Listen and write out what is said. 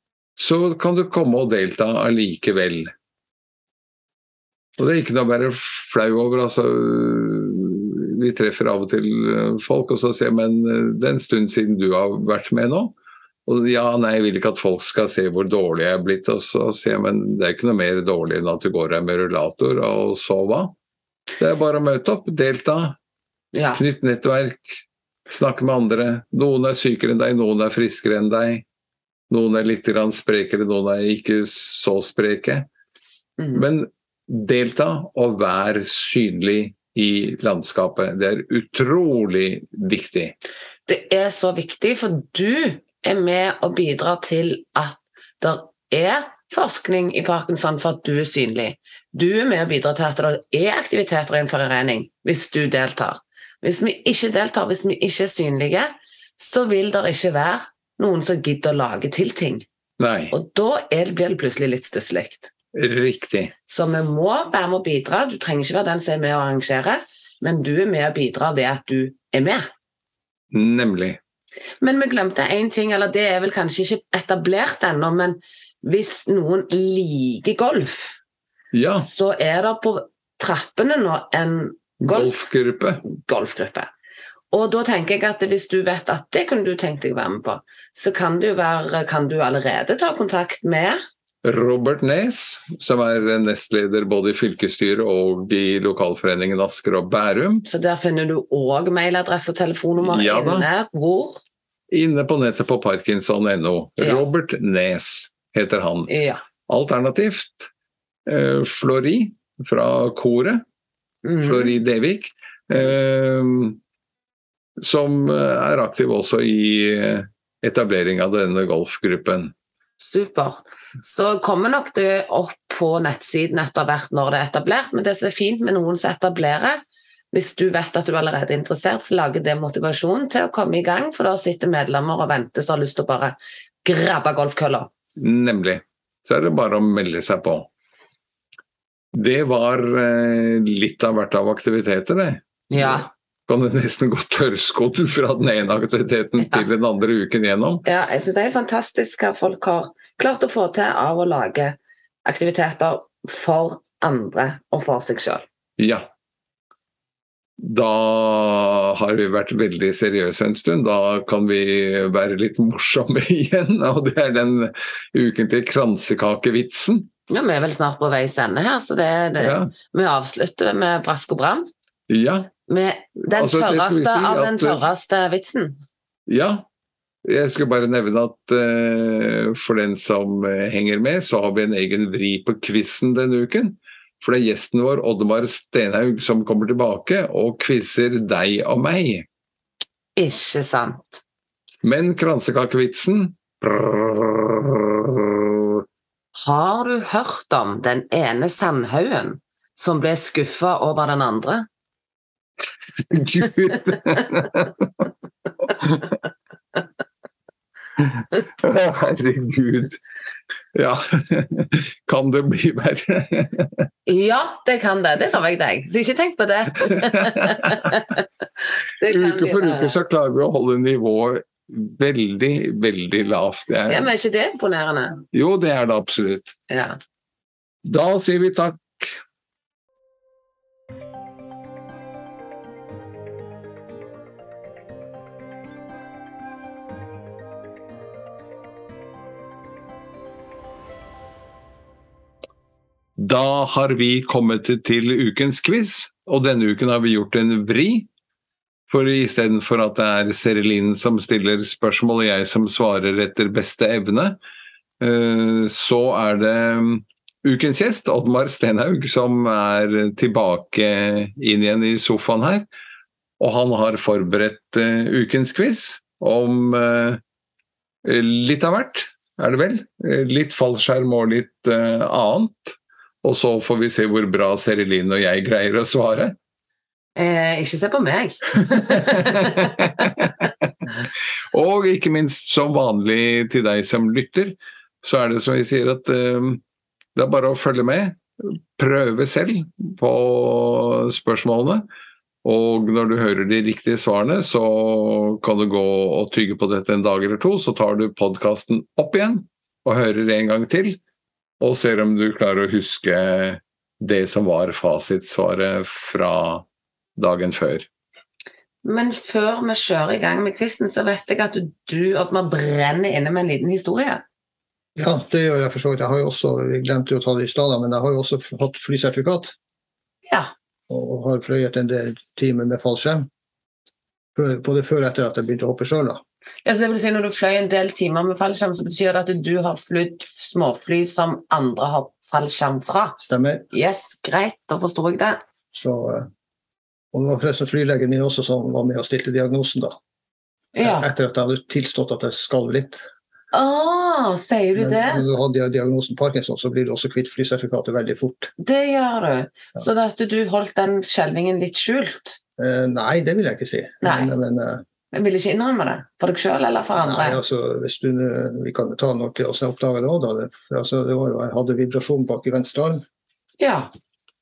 så kan du komme og delta allikevel. Og det er ikke noe å være flau over. altså øh, Vi treffer av og til øh, folk, og så sier jeg men øh, det er en stund siden du har vært med nå. Og ja, nei, jeg vil ikke at folk skal se hvor dårlig jeg er blitt. Og så sier jeg men det er ikke noe mer dårlig enn at du går her med rullator, og så hva? Det er bare å møte opp, delta, Ja. knytte nettverk, snakke med andre. Noen er sykere enn deg, noen er friskere enn deg. Noen er litt grann sprekere, noen er ikke så spreke. Mm. Men delta og vær synlig i landskapet. Det er utrolig viktig. Det er så viktig, for du er med og bidrar til at det er forskning i Parkinson for at du er synlig. Du er med og bidrar til at det er aktiviteter i en forening hvis du deltar. Hvis vi ikke deltar, hvis vi ikke er synlige, så vil det ikke være noen som gidder å lage til ting. Nei, Og da er det, blir det plutselig litt stusslig. riktig. Så vi må være med og bidra. Du trenger ikke være den som er med og arrangerer, men du er med og bidrar ved at du er med. Nemlig. Men vi glemte én ting, eller det er vel kanskje ikke etablert ennå, men hvis noen liker golf, Ja, så er det på trappene nå en golf golfgruppe. golfgruppe. Og da tenker jeg at hvis du vet at det kunne du tenkt deg å være med på, så kan, det jo være, kan du allerede ta kontakt med Robert Nes, som er nestleder både i fylkesstyret og i lokalforeningen Asker og Bærum. Så der finner du òg mailadresse og telefonnummer Ja da. inne. Hvor? Inne på nettet på parkinson.no. Ja. Robert Nes heter han. Ja. Alternativt eh, Flori fra koret. Mm. Florid Devik, eh, som eh, er aktiv også i eh, etablering av denne golfgruppen. Supert. Så kommer nok det opp på nettsiden etter hvert når det er etablert, men det som er fint med noen som etablerer, hvis du vet at du allerede er interessert, så lager det motivasjon til å komme i gang, for da sitter medlemmer og venter som har lyst til å bare grabbe golfkølla. Nemlig. Så er det bare å melde seg på. Det var eh, litt av hvert av aktiviteter, det. Ja. Kan du nesten gå tørrskodd fra den ene aktiviteten Ja. til den andre uken igjennom. ja, jeg synes det er fantastisk hva folk har klart å få til av å lage aktiviteter for andre og for seg sjøl. Ja. Da har vi vært veldig seriøse en stund. Da kan vi være litt morsomme igjen. Og det er den ukentlige kransekakevitsen. Ja, vi er vel snart på veis ende her, så det, det, Ja. vi avslutter med brask og bram. ja. Med den Altså, det skal vi tørreste si av at- den tørreste vitsen. Ja. Jeg skulle bare nevne at eh, for den som eh, henger med, så har vi en egen vri på quizen denne uken. For det er gjesten vår, Oddmar Stenhaug, som kommer tilbake og quizer deg og meg. Ikke sant. Men kransekakevitsen Har du hørt om den ene sandhaugen som ble skuffa over den andre? Gud. Herregud. Ja, kan det bli verre? Ja, det kan det. Det lover jeg deg. Så ikke tenk på det. Det kan Uke vi for gjøre. uke så klarer vi å holde nivået veldig, veldig lavt. Det Ja, er- men er ikke det imponerende? Jo, det er det absolutt. Ja. Da sier vi takk. Da har vi kommet til ukens quiz, og denne uken har vi gjort en vri. For istedenfor at det er Serelin som stiller spørsmål og jeg som svarer etter beste evne, eh, så er det mm, ukens gjest, Oddmar Stenhaug, som er tilbake inn igjen i sofaen her. Og han har forberedt eh, ukens quiz om eh, litt av hvert, er det vel? Eh, Litt fallskjerm og litt eh, annet. Og så får vi se hvor bra Serelin og jeg greier å svare. Eh, ikke se på meg. og ikke minst, som vanlig til deg som lytter, så er det som vi sier at eh, det er bare å følge med. Prøve selv på spørsmålene. Og når du hører de riktige svarene, så kan du gå og tygge på dette en dag eller to. Så tar du podkasten opp igjen og hører en gang til. Og ser om du klarer å huske det som var fasitsvaret fra dagen før. Men før vi kjører i gang med quizen, så vet jeg at du at man brenner inne med en liten historie. Ja, det gjør jeg for så vidt. Jeg har jo også, vi glemte jo å ta det i stad, da, men jeg har jo også hatt flysertifikat. Ja. og har fløyet en del timer med fallskjerm. Før- Både før og etter at jeg begynte å hoppe sjøl. Ja, så det vil si Når du fløy en del timer med fallskjerm, så betyr det at du har flydd småfly som andre har fallskjerm fra. Stemmer. Yes, greit, da forsto jeg det. Så, eh, og det var forresten flylegen min også som var med og stilte diagnosen, da. E-, Ja. Etter at jeg hadde tilstått at jeg skalv litt. Ah, sier du Men det? når du har dia- diagnosen Parkinson, så blir du også kvitt flysertifikatet veldig fort. Det gjør du. Så det at du holdt den skjelvingen litt skjult. Eh, nei, det vil jeg ikke si. Nei. Men, men, eh, Jeg ville ikke innrømme det. For deg sjøl eller for nei, andre? altså, hvis du, vi kan jo ta når til oss jeg oppdaga det òg, da. Det, altså, det var jo, jeg hadde vibrasjon bak i venstre arm Ja.